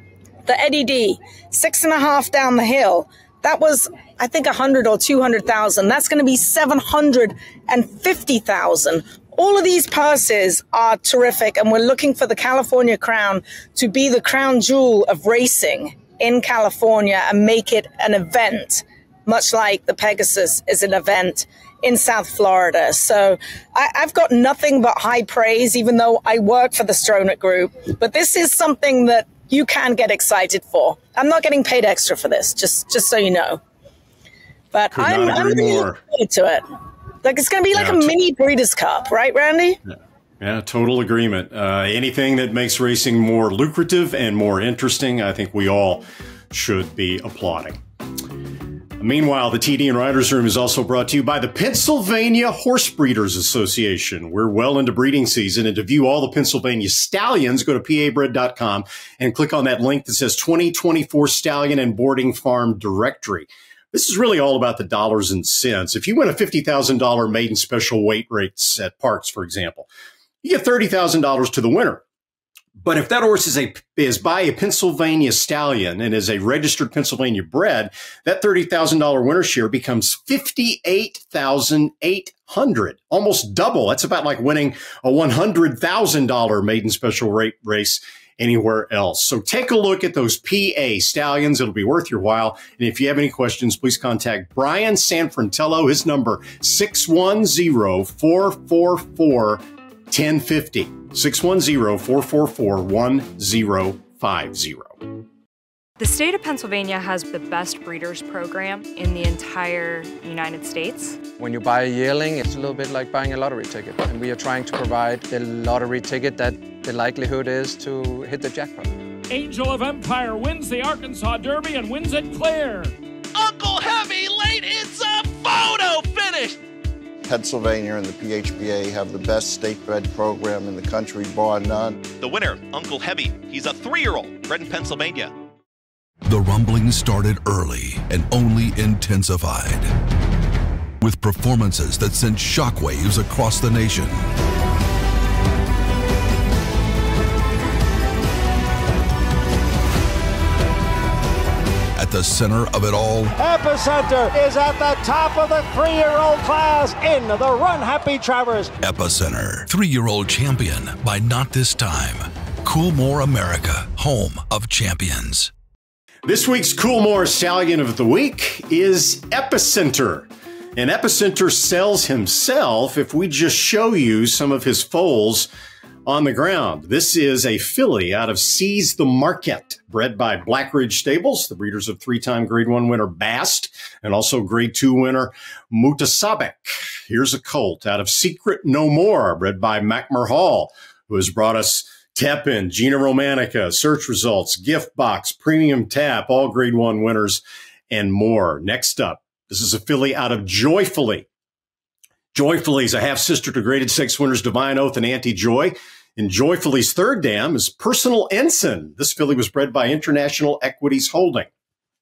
The Eddie D, six and a half down the hill. That was, I think, a hundred or 200,000. That's going to be 750,000 all of these purses are terrific, and we're looking for the California Crown to be the crown jewel of racing in California and make it an event, much like the Pegasus is an event in South Florida. So I, have got nothing but high praise, even though I work for the Stronach Group. But this is something that you can get excited for. I'm not getting paid extra for this, just just so you know. But Could I'm, I'm really looking to it. Like it's going to be like yeah, a t- mini Breeders' Cup, right, Randy? Yeah. Yeah, total agreement. Uh, anything that makes racing more lucrative and more interesting, I think we all should be applauding. Meanwhile, the TDN Writers Room is also brought to you by the Pennsylvania Horse Breeders Association. We're well into breeding season, and to view all the Pennsylvania stallions, go to pabred.com and click on that link that says 2024 Stallion and Boarding Farm Directory. This is really all about the dollars and cents. If you win a $50,000 maiden special weight race at Parx, for example, you get $30,000 to the winner. But if that horse is a is by a Pennsylvania stallion and is a registered Pennsylvania bred, that thirty thousand dollar winner share becomes fifty eight thousand eight hundred, almost double. That's about like winning a one hundred thousand dollar maiden special rate race anywhere else. So take a look at those PA stallions. It'll be worth your while. And if you have any questions, please contact Brian Sanfratello. His number 610 444 The state of Pennsylvania has the best breeders program in the entire United States. When you buy a yearling, it's a little bit like buying a lottery ticket. And we are trying to provide the lottery ticket that the likelihood is to hit the jackpot. Angel of Empire wins the Arkansas Derby and wins it clear. Uncle Heavy late, it's a photo finish. Pennsylvania and the PHBA have the best state bred program in the country, bar none. The winner, Uncle Heavy. He's a three year old bred in Pennsylvania. The rumbling started early and only intensified with performances that sent shockwaves across the nation. At the center of it all, Epicenter is at the top of the three year old class in the Run Happy Travers. Epicenter, three year old champion by Not This Time. Coolmore America, home of champions. This week's Coolmore Stallion of the Week is Epicenter. And Epicenter sells himself if we just show you some of his foals on the ground. This is a filly out of Seize the Market, bred by Blackridge Stables, the breeders of three-time Grade 1 winner Bast, and also Grade 2 winner Mutasabek. Here's a colt out of Secret No More, bred by Machmer Hall, who has brought us Tepin, Gina Romantica, search results, gift box, premium tap, all Grade 1 winners, and more. Next up, this is a filly out of Joyfully. Joyfully is a half sister to graded six winners Divine Oath and Anti Joy. And Joyfully's third dam is Personal Ensign. This filly was bred by International Equities Holding.